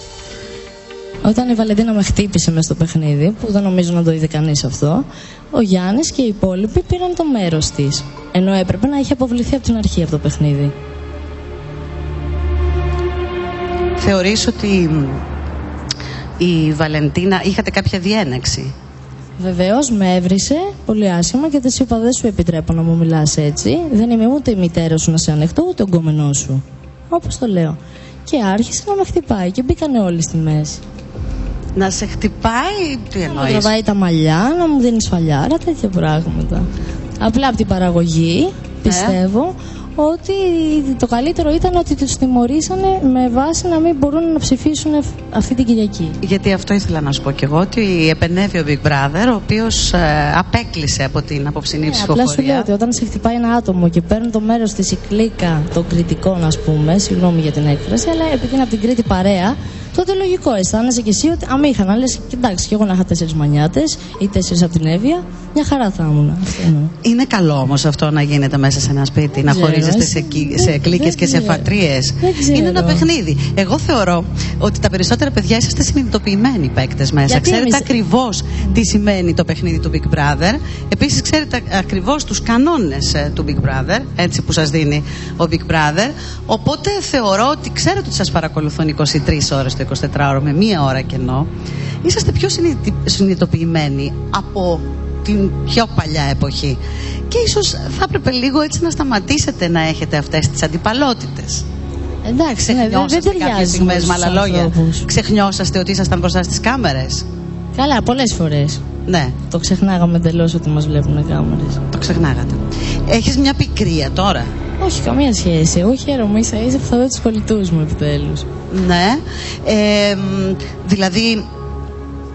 Όταν η Βαλεντίνα με χτύπησε μέσα στο παιχνίδι, που δεν νομίζω να το είδε κανείς αυτό, ο Γιάννης και οι υπόλοιποι πήραν το μέρος της. Ενώ έπρεπε να είχε αποβληθεί από την αρχή από το παιχνίδι. Θεωρείς ότι η Βαλεντίνα είχατε κάποια διένεξη; Βεβαίως με έβρισε πολύ άσχημα και της είπα: Δεν σου επιτρέπω να μου μιλάς έτσι. Δεν είμαι ούτε η μητέρας σου να σε ανεχτώ, ούτε ο γκόμενό σου. Όπως το λέω. Και άρχισε να με χτυπάει και μπήκανε όλοι στη μέση. Να σε χτυπάει, τι Να μου εννοείς; τραβάει τα μαλλιά, να μου δίνεις σφαλιάρα, τέτοια πράγματα. Απλά από την παραγωγή πιστεύω ότι το καλύτερο ήταν ότι τους τιμωρήσανε με βάση να μην μπορούν να ψηφίσουν ευ- αυτή την Κυριακή. Γιατί αυτό ήθελα να σου πω κι εγώ, ότι επενεύει ο Big Brother, ο οποίος απέκλεισε από την απόψινή Ναι, απλά σου ψηφοφορία. λέω ότι όταν σε χτυπάει ένα άτομο και παίρνει το μέρος της η κλίκα των κριτικών, ας πούμε, συγγνώμη για την έκφραση, αλλά επειδή είναι από την Κρήτη παρέα, τότε λογικό αισθάνεσαι κι εσύ ότι αμήχανα. Λες, κοιτάξτε, κι εγώ να είχα τέσσερις μανιάτες ή τέσσερις από την Εύβοια, μια χαρά θα ήμουν. Αυτό εννοώ. Είναι καλό όμως αυτό να γίνεται μέσα σε ένα σπίτι, να ξέρω, χωρίζεστε εσύ- σε, κι- σε δεν- κλίκες δεν και σε ξέρω. φατρίε. Δεν ξέρω. Είναι ένα παιχνίδι. Εγώ θεωρώ ότι τα περισσότερα παιδιά είσαστε συνειδητοποιημένοι παίκτες μέσα. Γιατί ξέρετε εμείς- ακριβώς τι σημαίνει το παιχνίδι του Big Brother. Επίσης, ξέρετε ακριβώς τους κανόνες του Big Brother, έτσι που σας δίνει ο Big Brother. Οπότε θεωρώ ότι ξέρετε ότι σας παρακολουθούν 23 ώρες το 24ωρο με μία ώρα κενό. Είσαστε πιο συνειδητι- συνειδητοποιημένοι από την πιο παλιά εποχή. Και ίσως θα έπρεπε λίγο έτσι να σταματήσετε να έχετε αυτές τις αντιπαλότητες. Εντάξει, ναι, δεν, δεν Ξεχνιώσαστε κάποιες ταιριάζει. στιγμές με με τους άλλα λόγια. ανθρώπους. Ξεχνιώσαστε ότι ήσασταν μπροστά στις κάμερες. Καλά, πολλές φορές. Ναι, Το ξεχνάγαμε εντελώς ότι μας βλέπουν κάμερες. το ξεχνάγατε. Έχεις μια πικρία τώρα. Όχι, καμία σχέση. Εγώ χαίρομαι ίσα ίσα που θα δω του πολιτούς μου επιτέλους. Ναι. Ε, μ, δηλαδή,